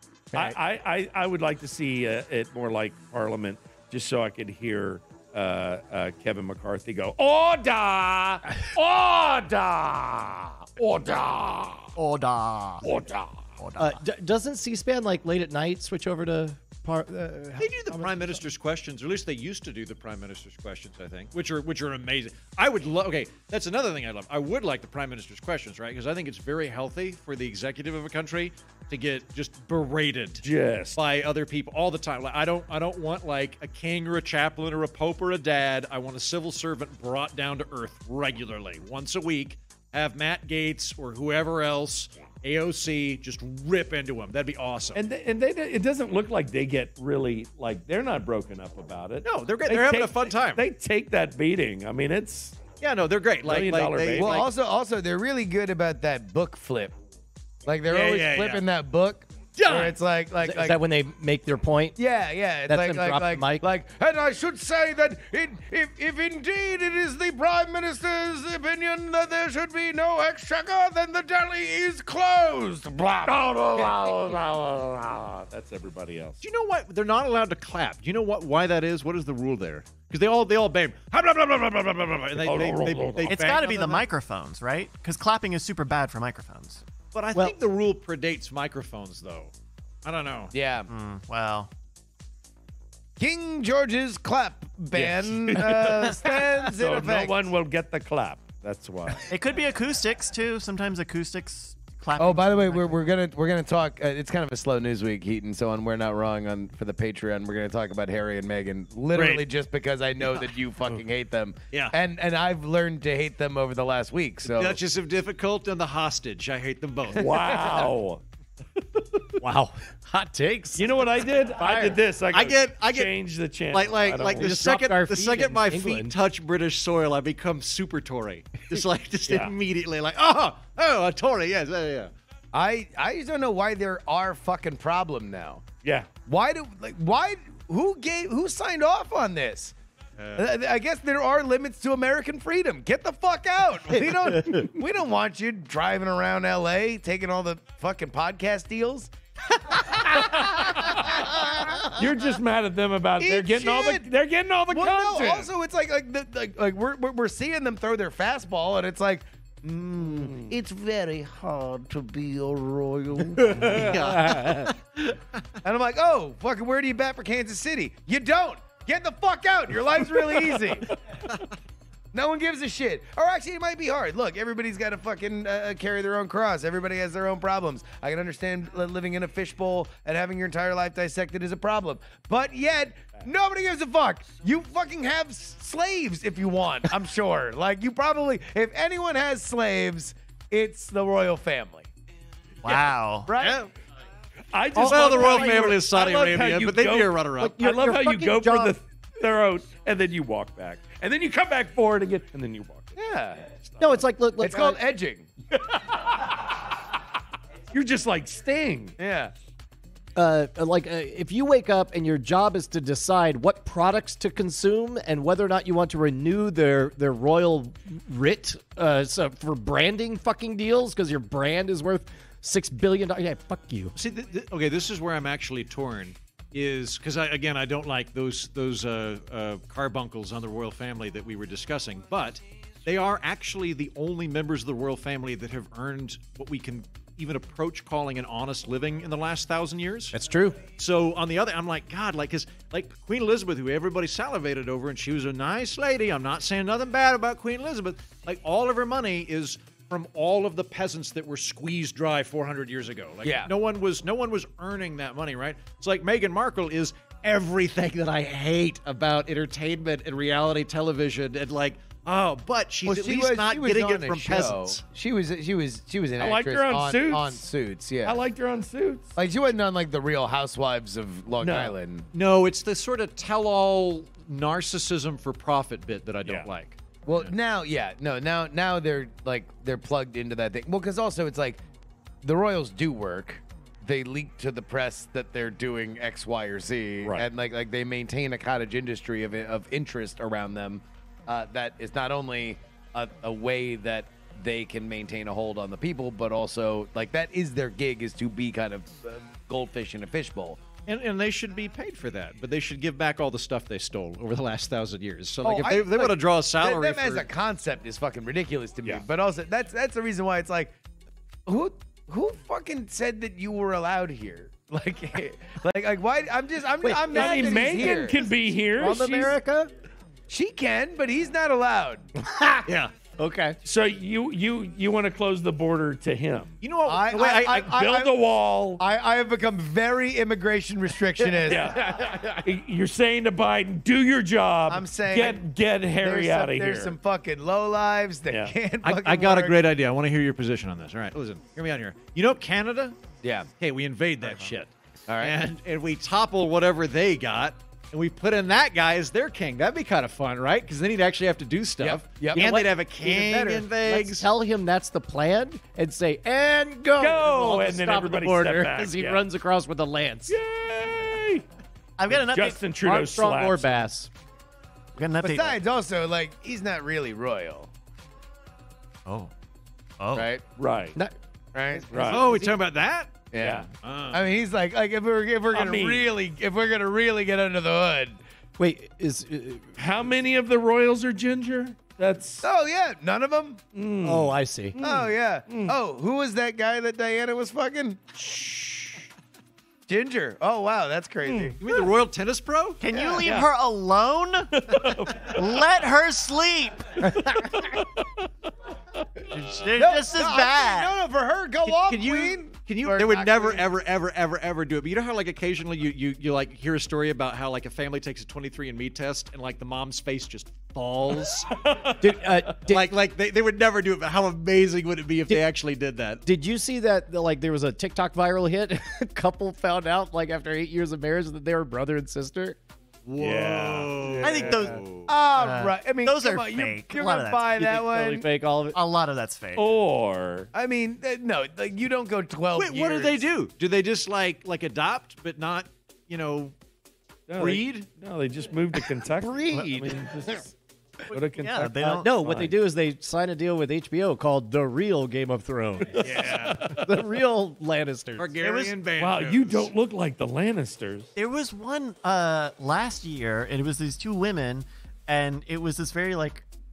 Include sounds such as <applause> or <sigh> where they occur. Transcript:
I, I, I, I would like to see uh, it more like Parliament, just so I could hear uh, uh, Kevin McCarthy go, Order! <laughs> Order! Order! Order. Order! Uh, d- doesn't C-SPAN like late at night switch over to uh, They do the prime minister's questions, or at least they used to do the prime minister's questions. I think, which are which are amazing. I would love. Okay, that's another thing I love. I would like the prime minister's questions, right? Because I think it's very healthy for the executive of a country to get just berated yes. by other people all the time. Like I don't I don't want like a king or a chaplain or a pope or a dad. I want a civil servant brought down to earth regularly, once a week. Have Matt Gaetz or whoever else, AOC, just rip into him. That'd be awesome. And they, and they it doesn't look like they get really like they're not broken up about it. No, they're great. They They're having take- a fun time. They take that beating. I mean, it's yeah, no, they're great. Like, Million like they, baby. Well, like- also, also, they're really good about that book flip Like they're Yeah, always yeah, flipping yeah. that book done. Where it's like, like, is like, that when they make their point? Yeah, yeah. It's That's like, them like, like, mic? like, and I should say that it, if, if indeed it is the prime minister's opinion that there should be no exchequer, then the deli is closed. Blah, blah, blah, blah, blah, blah. That's everybody else. Do you know what? They're not allowed to clap. Do you know what? Why that is? What is the rule there? Because they all they all bang. Blah, blah, blah, blah, blah, blah, blah, and they, they, they, they, they It's got to be the microphones, right? Because clapping is super bad for microphones. But I Well- think the rule predates microphones, though. I don't know. Yeah. Mm, well, King George's clap ban uh, <laughs> stands in So no one will get the clap. That's why. it could be acoustics too. Sometimes acoustics clapping. Oh, by the way, we're, we're gonna we're gonna talk. Uh, it's kind of a slow news week, Heaton. So on we're not wrong on for the Patreon, we're gonna talk about Harry and Meghan, literally Great. just because I know that you fucking hate them. Yeah. and and I've learned to hate them over the last week. So Duchess of Difficult and the Hostage. I hate them both. Wow. Wow. <laughs> Hot takes. You know what I did? I did this. I, I get- I get- change the channel. Like like like the second the second my England. feet touch British soil, I become super Tory. Just like <laughs> just Yeah. immediately like oh oh a Tory yes yeah yeah. I I just don't know why there are fucking problem now. yeah. Why do like why who gave who signed off on this? Uh, I guess there are limits to American freedom. Get the fuck out. <laughs> We don't we don't want you driving around LA taking all the fucking podcast deals. <laughs> You're just mad at them about they're Eat getting all the they're getting all the Well, content. no, also it's like like the, like, like we're, we're we're seeing them throw their fastball and it's like mm, it's very hard to be a royal. <laughs> and I'm like, "Oh, fucking where do you bat for Kansas City?" You don't. Get the fuck out. Your life's really easy. <laughs> No one gives a shit. Or actually, it might be hard. Look, everybody's got to fucking uh, carry their own cross. Everybody has their own problems. I can understand living in a fishbowl and having your entire life dissected is a problem. But yet, nobody gives a fuck. You fucking have slaves if you want, I'm <laughs> sure. like, you probably, if anyone has slaves, it's the royal family, <laughs> wow. <laughs> right? I just Well, love the royal family is Saudi I love how Arabia, but they'd go- be a runner-up. I love how you go job- for the throat and then you walk back, and then you come back forward again, and then you walk. Back. Yeah. No, it's like look, look It's called uh, edging. <laughs> You're just like Sting. Yeah. uh, like uh, if you wake up and your job is to decide what products to consume and whether or not you want to renew their their royal writ uh, so for branding fucking deals because your brand is worth six billion dollars. Yeah, fuck you. See, th- th- okay, this is where I'm actually torn. Is because I again I don't like those those uh, uh, carbuncles on the royal family that we were discussing, but they are actually the only members of the royal family that have earned what we can even approach calling an honest living in the last thousand years. That's true. So on the other, I'm like, God, like, cause like Queen Elizabeth, who everybody salivated over, and she was a nice lady. I'm not saying nothing bad about Queen Elizabeth. Like, all of her money is from all of the peasants that were squeezed dry 400 years ago. Like, Yeah. no one was, no one was earning that money, right? It's like Meghan Markle is everything that I hate about entertainment and reality television, and like, oh, but she's Well, at she least was- not she was getting it from show. peasants. She was she was she was an I liked actress her on on Suits. on Suits. Yeah. I liked her on Suits. Like she wasn't on like the Real Housewives of Long No. Island. No, it's the sort of tell-all narcissism for profit bit that I don't Yeah. like. Well, now, yeah, no, now, now they're like they're plugged into that thing. Well, because also it's like the Royals do work. They leak to the press that they're doing X, Y, or Z, Right. and like like they maintain a cottage industry of of interest around them. Uh, that is not only a, a way that they can maintain a hold on the people, but also like that is their gig is to be kind of uh, goldfish in a fishbowl. And, and they should be paid for that, but they should give back all the stuff they stole over the last thousand years. So, like, Oh, if they, if they like, want to draw a salary them as a concept is fucking ridiculous to me. Yeah. But also that's that's the reason why it's like, who who fucking said that you were allowed here? <laughs> Like, like, like why? I'm just I'm I'm I mad mean, that he's. Meghan can be here. From She's- America. She can, but he's not allowed. <laughs> yeah. Okay. So you you you want to close the border to him? You know what? I- wait, I- I, I- Build a wall. I, I have become very immigration restrictionist. <laughs> yeah. <laughs> You're saying to Biden, do your job. I'm saying- get get Harry out of here. there's some fucking low lives that Yeah. can't. I, fucking I got a great idea. I want to hear your position on this. All right, listen, hear me out here. You know Canada? Yeah. Hey, we invade that uh-huh. shit. All right. And and we topple whatever they got, and we put in that guy as their king. That'd be kind of fun, right? Because then he'd actually have to do stuff. yep. And Let- they'd have a king better, and Let's things. tell him that's the plan and say, and go. Go, all and then stop everybody the border step back, as he yeah. runs across with a lance. Yay! I've got an update. Justin Trudeau Armstrong or. Bass. I've got an update. Besides, also like he's not really royal, oh, oh, right? Right. Not- Right. Right. Oh, we talking about that? Yeah. Uh, I mean, he's like like if we're if we're I gonna mean- really if we're gonna really get under the hood. Wait, is uh, How many of the royals are ginger? That's Oh yeah, none of them. oh, I see. Oh yeah. Oh, who was that guy that Diana was fucking? Ginger. Oh wow, that's crazy. Hmm. you mean the royal tennis pro? Can you leave her alone? <laughs> Let her sleep. <laughs> They're just as no, I- bad. No, no, for her, go off, Can you? queen. Can you? Or They would not never, queen. ever, ever, ever, ever do it. But you know how, like, occasionally you you you like hear a story about how like a family takes a 23andMe test and like the mom's face just falls. <laughs> Did, uh, did, like, like they, they would never do it. But how amazing would it be if they actually did that? did you see that? Like, there was a TikTok viral hit. <laughs> a couple found out, like, after eight years of marriage, that they were brother and sister. yeah. I think those All Uh, right. I mean, those are on, you're- fake. You're, gonna buy that one. totally fake all of it. a lot of that's fake. Or I mean, uh, no, like you don't go twelve. Wait, what do they do? Do they just like like adopt, but not, you know, no, breed? They, no, they just moved to Kentucky. Breed. I mean, just <laughs> go to Kentucky. Yeah, they don't. no, what they do is they sign a deal with HBO called The Real Game of Thrones. <laughs> yeah. the real Lannisters. Targaryen band. Wow, you don't look like the Lannisters. There was one uh last year, and it was these two women, and it was this very like